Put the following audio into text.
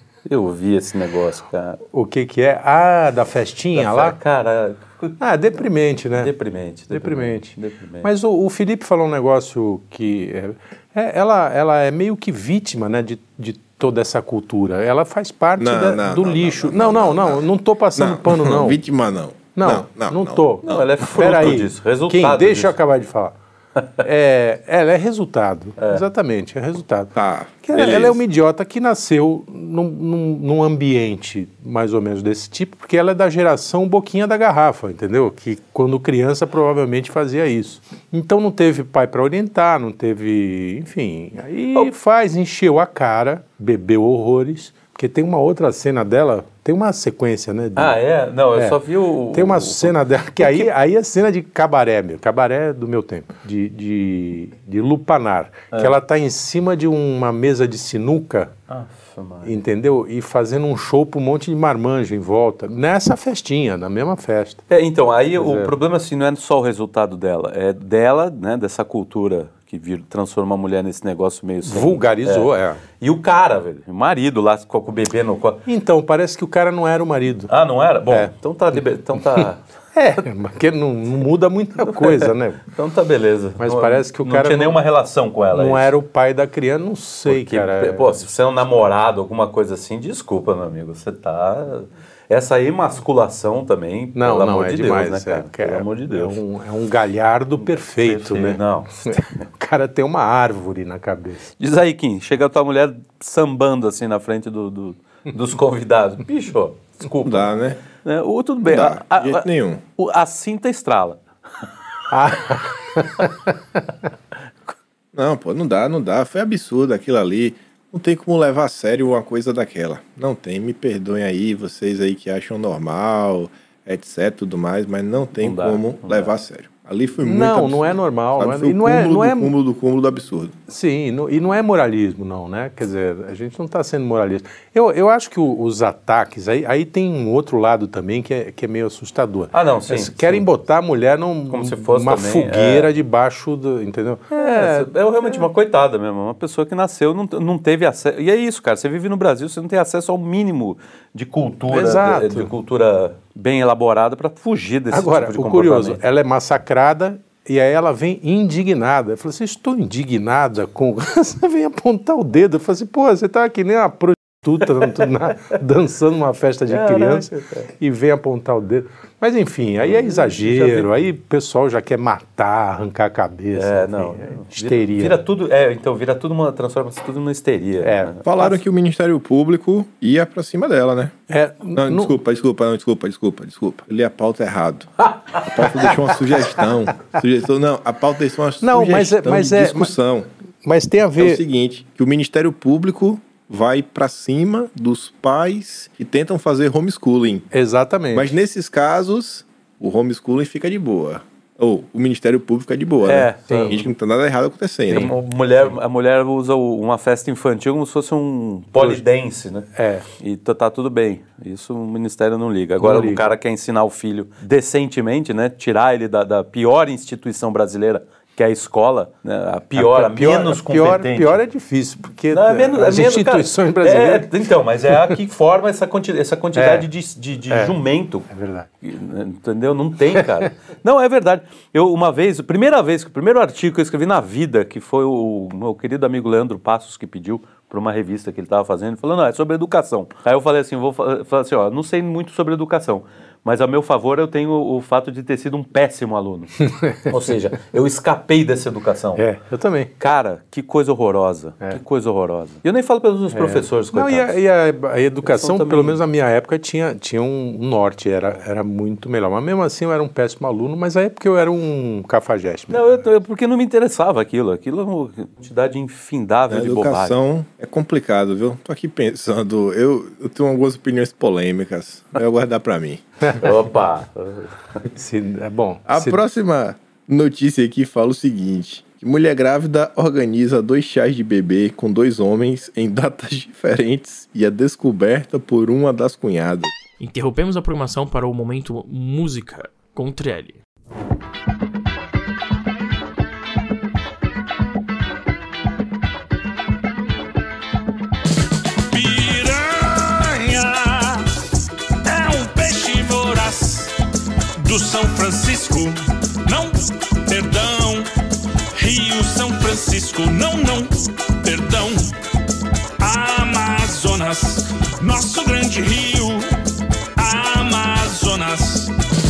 Eu vi esse negócio, cara. O que que é? Ah, da festinha lá? Cara, que- Ah, deprimente, né? deprimente. Deprimente. Deprimente. Mas o, o Felipe falou um negócio que. é- é- ela, ela é meio que vítima né, de, de toda essa cultura. Ela faz parte Não, da- não, do não, lixo. não, Não, não, não, não. Não estou passando pano, não. Vítima não. Não, não, tô. Não, ela é fruto Peraí, disso, resultado Quem deixa disso. eu acabar de falar. É, ela é resultado. Exatamente, é resultado. Tá, Que ela, beleza. ela é uma idiota que nasceu num, num- num ambiente mais ou menos desse tipo, porque ela é da geração boquinha da garrafa, entendeu? Que quando criança provavelmente fazia isso. Então não teve pai para orientar, não teve. Enfim. Aí faz, encheu a cara, bebeu horrores. porque Porque tem uma outra cena dela, tem uma sequência, né? de- Ah, é? Não, eu É. só vi o. Tem uma o- cena dela, que aí, aí é cena de cabaré, meu. Cabaré do meu tempo. De, de, de lupanar. É. Que ela tá em cima de uma mesa de sinuca, Aff, mano. entendeu? E fazendo um show pra um monte de marmanjo em volta. Nessa festinha, na mesma festa. É, então, aí o é. problema assim não é só o resultado dela, é dela, né, dessa cultura que vir, transforma a mulher nesse negócio meio sem- Vulgarizou, é. E o cara, velho, o marido lá com com o bebê no co- Então, parece que o cara não era o marido. Ah, não era? Bom, É. então tá liber- então tá É, porque não, não muda muita coisa, né? então tá beleza. Mas Não- parece que o não cara tinha não- nenhuma relação com ela. é Não isso. era o pai da criança, não sei, Porque, cara. é- pô, se você é um namorado, alguma coisa assim, desculpa, meu amigo, você tá essa emasculação também, Não, pelo não, amor é de demais, Deus, é, né, cara? cara, Pelo amor de Deus. É um, é um galhardo perfeito, né? Não. O cara tem uma árvore na cabeça. Diz aí, Kim, chega a tua mulher sambando assim na frente do, do- dos convidados. Bicho, Não desculpa. dá, né? Né? O, tudo bem. Não a, dá, de jeito nenhum. o- a cinta estrala. Não, pô, não dá, não dá. Foi absurdo aquilo ali. Não tem como levar a sério uma coisa daquela. Não tem, me perdoem aí, vocês aí que acham normal, etc, tudo mais, mas não tem Não dá, como não levar a sério. Ali foi muito não, absurdo, não é normal. sabe? não é- Foi e o não é, cúmulo não do cúmulo é, do cúmulo do absurdo. sim, não- e não é moralismo, não, né? Quer dizer, a gente não está sendo moralista. Eu, eu acho que o- os ataques, aí, aí tem um outro lado também que é, que é meio assustador. Ah, não, sim, Eles querem sim. botar a mulher num, Como se fosse uma também, fogueira debaixo do. Entendeu? É, é realmente uma coitada mesmo. Uma pessoa que nasceu não, não teve acesso. E é isso, cara. Você vive no Brasil, você não tem acesso ao mínimo de cultura, Exato. De, de cultura bem elaborada para fugir desse Agora, tipo de o curioso, comportamento. ela é massacrada e aí ela vem indignada. Eu falei assim, estou indignada com... você vem apontar o dedo. Eu falei assim, pô, você tá que nem uma prostituta dando- na- dançando uma festa de Caraca, criança cara. Hum, e vem apontar o dedo. Mas enfim, aí é exagero, aí o pessoal já quer matar, arrancar a cabeça. É, enfim, não. é não. histeria. Vira, vira tudo. É, então vira tudo uma. Transforma-se tudo numa histeria. É. né? Falaram que o Ministério Público ia pra cima dela, né? É, Não, não- desculpa, desculpa, não, desculpa, desculpa, desculpa. Eu li a pauta errado. A pauta deixou uma sugestão. Sugestão, não, a pauta deixou uma Não, mas é- sugestão mas de é- discussão. Mas tem a é o ver... seguinte, que o Ministério Público vai pra cima dos pais que tentam fazer homeschooling. Exatamente. Mas nesses casos, o homeschooling fica de boa. Ou o Ministério Público fica de boa, É, né? Tem gente que não tá nada errado acontecendo. Tem um uma mulher, a mulher usa o- uma festa infantil como se fosse um polidense, né? É. E tá, tá tudo bem. Isso o ministério não liga. Agora, liga. o cara quer ensinar o filho decentemente, né? Tirar ele da, da pior instituição brasileira, que é a escola, né? A pior, a, menos pior, competente. pior é difícil, porque Não, é menos, é as menos, instituições cara, brasileiras... é, então, mas é a que forma essa quanti- essa quantidade, É. de, de, de É. jumento é verdade. Entendeu? Não tem, cara. não, é verdade. Eu, uma vez, a primeira vez, que- o primeiro artigo que eu escrevi na vida, que foi o meu querido amigo Leandro Passos que pediu para uma revista que ele estava fazendo, ele falou, não, é sobre educação. Aí eu falei assim, vou fa- falar assim, ó, não sei muito sobre educação, mas a meu favor eu tenho o fato de ter sido um péssimo aluno. Ou seja, eu escapei dessa educação. É. É, eu também. Cara, que coisa horrorosa. Que coisa horrorosa. E eu nem falo pelos meus professores, Não, coitados. e a, e a- a educação, Educação também- pelo menos na minha época, tinha, tinha um norte, era, era muito melhor. Mas mesmo assim eu era um péssimo aluno, mas aí é porque eu era um cafajeste. mesmo. Não, eu, eu- porque não me interessava aquilo. Aquilo é uma quantidade infindável A de bobagem. educação é complicado, viu? Tô aqui pensando, eu, eu tenho algumas opiniões polêmicas, mas eu vou guardar pra mim. Opa! Se- é bom. A se- próxima notícia aqui fala o seguinte: que mulher grávida organiza dois chás de bebê com dois homens em datas diferentes e é descoberta por uma das cunhadas. Interrompemos a programação para o momento música com Trelli. Piranha é um peixe voraz do São Francisco. Não, perdão. Rio São Francisco, não, não, perdão. Amazonas, nosso grande rio. Amazonas.